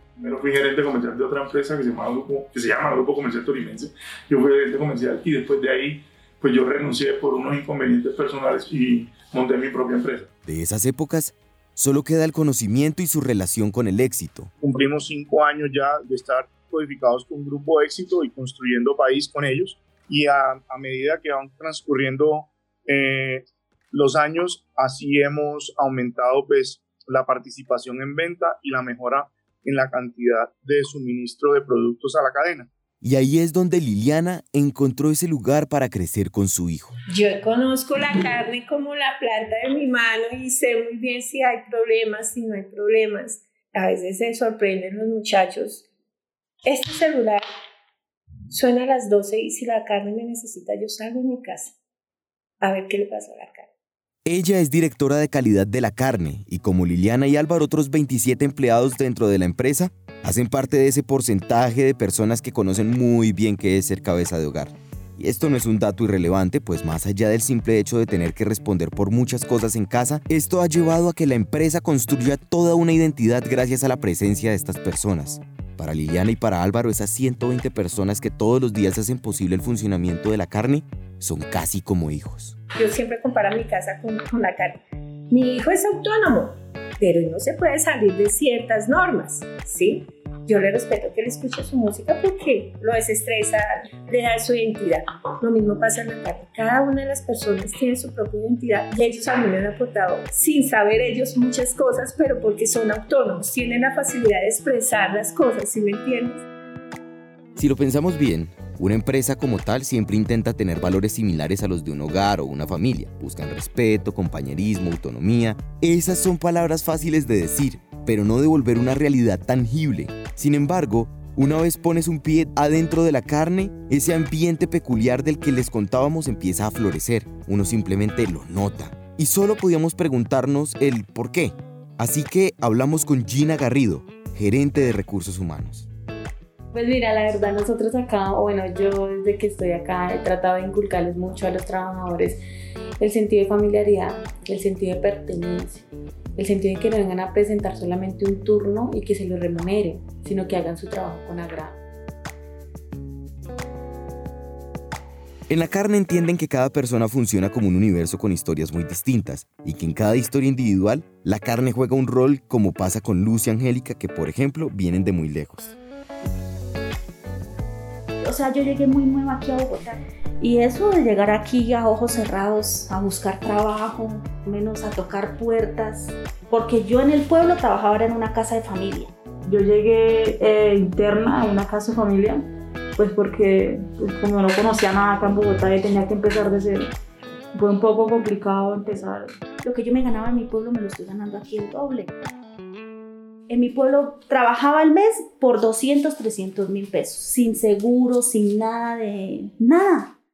Primero fui gerente comercial de otra empresa que se, llama Grupo, que se llama Grupo Comercial Tolimense. Yo fui gerente comercial y después de ahí pues yo renuncié por unos inconvenientes personales y monté mi propia empresa. De esas épocas, solo queda el conocimiento y su relación con el éxito. Cumplimos cinco años ya de estar codificados con Grupo Éxito y construyendo país con ellos. Y a, a medida que van transcurriendo eh, los años, así hemos aumentado pues, la participación en venta y la mejora en la cantidad de suministro de productos a la cadena. Y ahí es donde Liliana encontró ese lugar para crecer con su hijo. Yo conozco la carne como la planta de mi mano y sé muy bien si hay problemas, si no hay problemas. A veces se sorprenden los muchachos. Este celular suena a las 12 y si la carne me necesita, yo salgo de mi casa a ver qué le pasa a la carne. Ella es directora de calidad de la carne y como Liliana y Álvaro, otros 27 empleados dentro de la empresa, hacen parte de ese porcentaje de personas que conocen muy bien qué es ser cabeza de hogar. Y esto no es un dato irrelevante, pues más allá del simple hecho de tener que responder por muchas cosas en casa, esto ha llevado a que la empresa construya toda una identidad gracias a la presencia de estas personas. Para Liliana y para Álvaro, esas 120 personas que todos los días hacen posible el funcionamiento de la carne son casi como hijos. Yo siempre comparo mi casa con, con la carne. Mi hijo es autónomo, pero no se puede salir de ciertas normas, ¿sí? Yo le respeto que él escuche su música porque lo desestresa, le da su identidad. Lo mismo pasa en la carne. Cada una de las personas tiene su propia identidad y ellos a mí me han aportado, sin saber ellos muchas cosas, pero porque son autónomos, tienen la facilidad de expresar las cosas, ¿sí me entiendes? Si lo pensamos bien, una empresa como tal siempre intenta tener valores similares a los de un hogar o una familia. Buscan respeto, compañerismo, autonomía. Esas son palabras fáciles de decir, pero no de volver una realidad tangible. Sin embargo, una vez pones un pie adentro de la carne, ese ambiente peculiar del que les contábamos empieza a florecer. Uno simplemente lo nota. Y solo podíamos preguntarnos el por qué. Así que hablamos con Gina Garrido, gerente de recursos humanos. Pues mira, la verdad nosotros acá, o bueno, yo desde que estoy acá he tratado de inculcarles mucho a los trabajadores el sentido de familiaridad, el sentido de pertenencia, el sentido de que no vengan a presentar solamente un turno y que se lo remuneren, sino que hagan su trabajo con agrado. En la carne entienden que cada persona funciona como un universo con historias muy distintas y que en cada historia individual la carne juega un rol como pasa con Luz y Angélica que por ejemplo vienen de muy lejos o sea, yo llegué muy nueva aquí a Bogotá. Y eso de llegar aquí a ojos cerrados, a buscar trabajo, menos a tocar puertas, porque yo en el pueblo trabajaba en una casa de familia. Yo llegué eh, interna a una casa de familia, pues porque pues, como no conocía nada acá en Bogotá y tenía que empezar de cero. Fue un poco complicado empezar. Lo que yo me ganaba en mi pueblo me lo estoy ganando aquí el doble en mi pueblo trabajaba el mes por 200, 300 mil pesos, sin seguro, sin nada de nada.